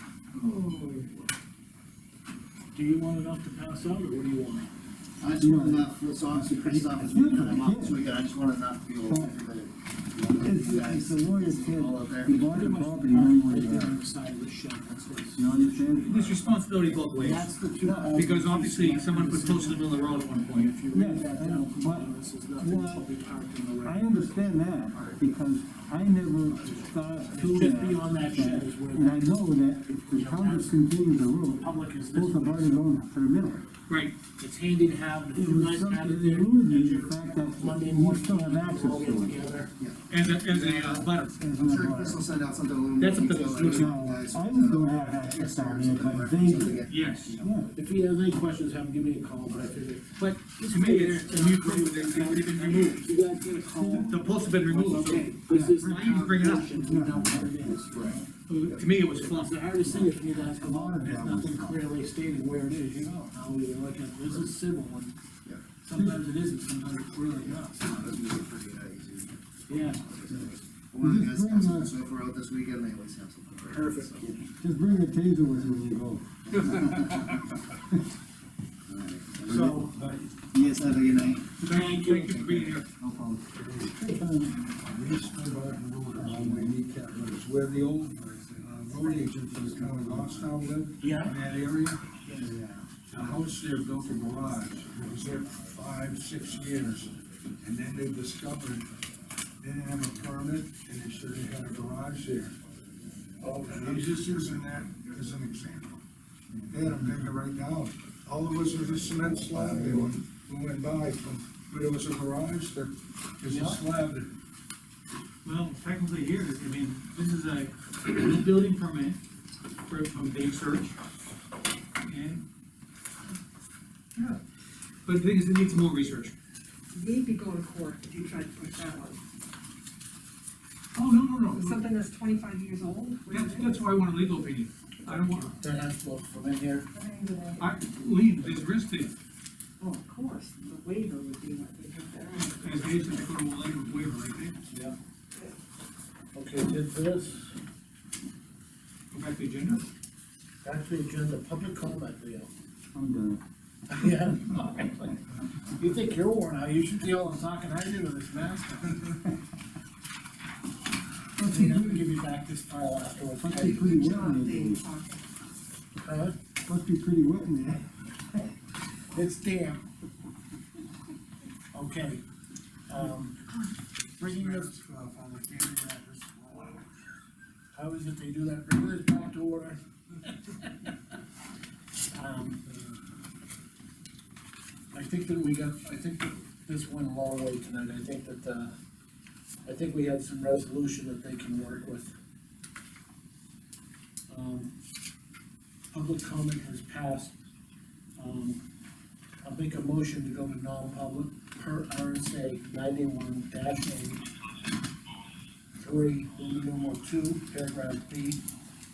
Do you want enough to pass out, or what do you want? I just want enough, so obviously Chris's office, we got them up, so we got, I just want enough to be able to. It's, it's the lawyer's kid, All up there. he bought the uh, property, no one Right there there. on the side of the shed, that's what's- You understand? There's responsibility both ways, That's the two. because obviously someone put posts in the middle of the road at one point. If you read Yes, that I know, down, but- this is nothing shall be parked in the I right. understand that, because I never thought through Just that. beyond that shed is where And I know that if the town discontinues the road, Public is this both have already way. gone to the middle. Right, It's handy to have, and if It you was guys something, have it it there. ruined me, your the fact that Monday you morning. still have access all get to it. together. as a, as a, uh, butter. as I'm an sure abutter. Chris will send out something a little more. That's up to the detailed, future. Now, guys. uh, I was gonna have access down there, but they, yeah. yes. If he has any questions, have him give me a call, but I figured, But to me, it's, to me, it's already been removed, you guys get a call. the posts have been removed, so Okay, this is. Why you bring it up? We know what it is. to me, it was fluff. It's the hardest thing if you guys come on and there's nothing clearly stated where it is, you know, how we look at, this is civil and Yeah. sometimes it isn't, sometimes it's really not. So that's gonna be pretty, uh, easy. Yeah, One of the guys has something, so if we're out this weekend, they always have something. Perfect. just bring the taser with you when you go. So. Yes, have a good night. Thank you for being here. No problem. Reached Barton Road, on my kneecap, but it's where the old, uh, road agent for the town of Goffstown lived. Yeah. In that area. The house there built a garage, it was there for five, six years, and then they discovered, they didn't have a permit, and they should have had a garage there. And I'm just using that as an example. They had a bigger right now, all it was was a cement slab, they went, we went by from, but it was a garage that, is a slab that Well, technically here, I mean, this is a new building permit for, from Dave Search. And, Yeah. but the thing is, it needs more research. You'd be going to court if you tried to push that one. Oh, no, no, It's no, Something that's twenty-five years old. what do you that's, think? that's why I want a legal opinion. I don't want, Turn that book from in here. I think that- I, Lee, there's risk there, Oh, of course, the waiver would be what they have there. as Dave said, go to a legal waiver right there. yeah. Okay, did this, Go back to the agenda. back to the agenda, public comment, Leo. I'm done. Yeah. You think you're worn out, you should deal with talking I do to this master. I'm gonna give you back this pile afterwards. Must be okay? pretty wet John, in they there, talk. Huh? must be pretty wet in there. It's damp. Okay, um, bringing this, how is it they do that, bring this back to order? Um, I think that we got, I think that this went a long way tonight, I think that, uh, I think we had some resolution that they can work with. Um, public comment has passed, um, I'll make a motion to go to non-public per RSA ninety-one dash eight. Three, number two, paragraph B.